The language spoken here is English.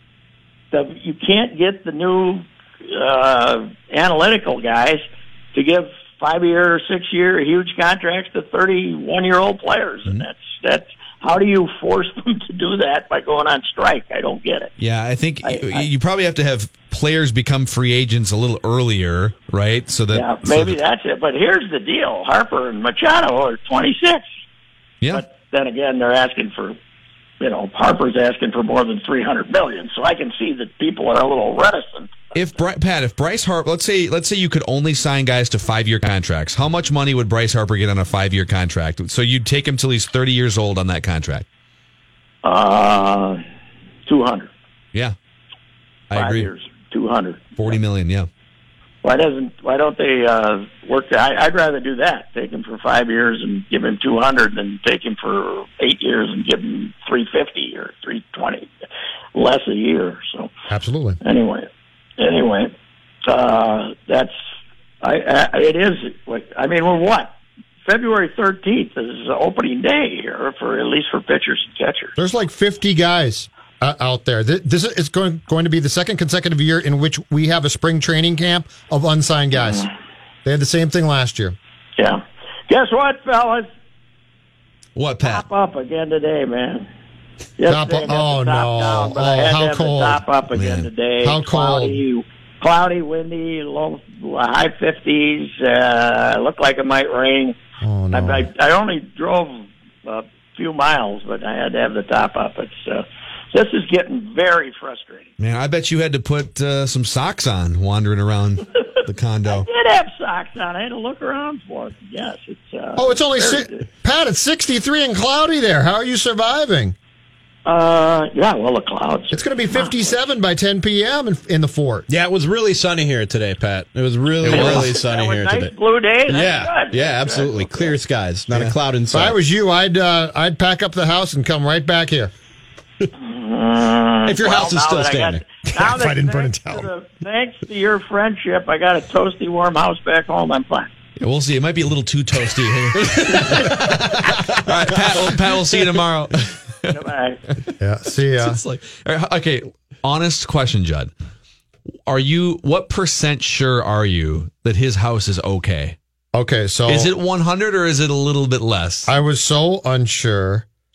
the, you can't get the new uh, analytical guys to give five year or six year huge contracts to 31 year old players. And that's, that's, how do you force them to do that by going on strike? I don't get it. Yeah, I think I- you, I- you probably have to have players become free agents a little earlier, right? So that Yeah, so maybe that- that's it. But here's the deal Harper and Machado are 26. yeah. But then again, they're asking for, you know, Harper's asking for more than 300 million. So I can see that people are a little reticent. If Bri- Pat, if Bryce Harper, let's say, let's say you could only sign guys to five-year contracts, how much money would Bryce Harper get on a five-year contract? So you'd take him till he's thirty years old on that contract. Uh, 200. Yeah, I Five agree. years. 200. Forty million. Yeah, Why doesn't why don't they uh, work? The, I, I'd rather do that. Take him for five years and give him two hundred, than take him for eight years and give him three fifty or three twenty, less a year. So Absolutely. anyway, anyway, uh, that's I, I. It is. like, I mean, we're what February thirteenth is the opening day here for at least for pitchers and catchers. There's like 50 guys uh, out there. Th- This is going going to be the second consecutive year in which we have a spring training camp of unsigned guys. They had the same thing last year. Yeah. Guess what, fellas? what Pat? top up again today, man. Yesterday Top I up- had the oh, no. down, but I Oh, had to how have the cold. top up again Man. today. How cold. Cloudy, cloudy, windy, low, high fifties. Uh, looked like it might rain. Oh no. I, I, I only drove a few miles, but I had to have the top up. It's uh, this is getting very frustrating. Man, I bet you had to put uh, some socks on wandering around the condo. Did have socks on. I had to look around for it. Yes, it's. Uh, Oh, it's only very- six, Pat. It's 63 and cloudy there. How are you surviving? Uh, yeah. Well, the clouds. It's going to be 57 by 10 p.m. in, in the fort. Yeah, it was really sunny here today, Pat. It was really, It was. really That sunny was here nice today. blue day. That's Yeah, good. yeah, That's good. absolutely. Clear skies, not a cloud in If I sight. was you, I'd uh, I'd pack up the house and come right back here. If your house is now still that I got- standing. now If I that didn't burn it thanks to down. the- Thanks to your friendship, I got a toasty warm house back home. I'm fine. Yeah, we'll see. It might be a little too toasty here. All right, Pat. Well, Pat, we'll see you tomorrow. Goodbye. Yeah. See ya. It's like, all right, okay, honest question, Judd. Are you what percent sure are you that his house is okay? Okay. So Oh. Is it 100 or is it a little bit less? I was so unsure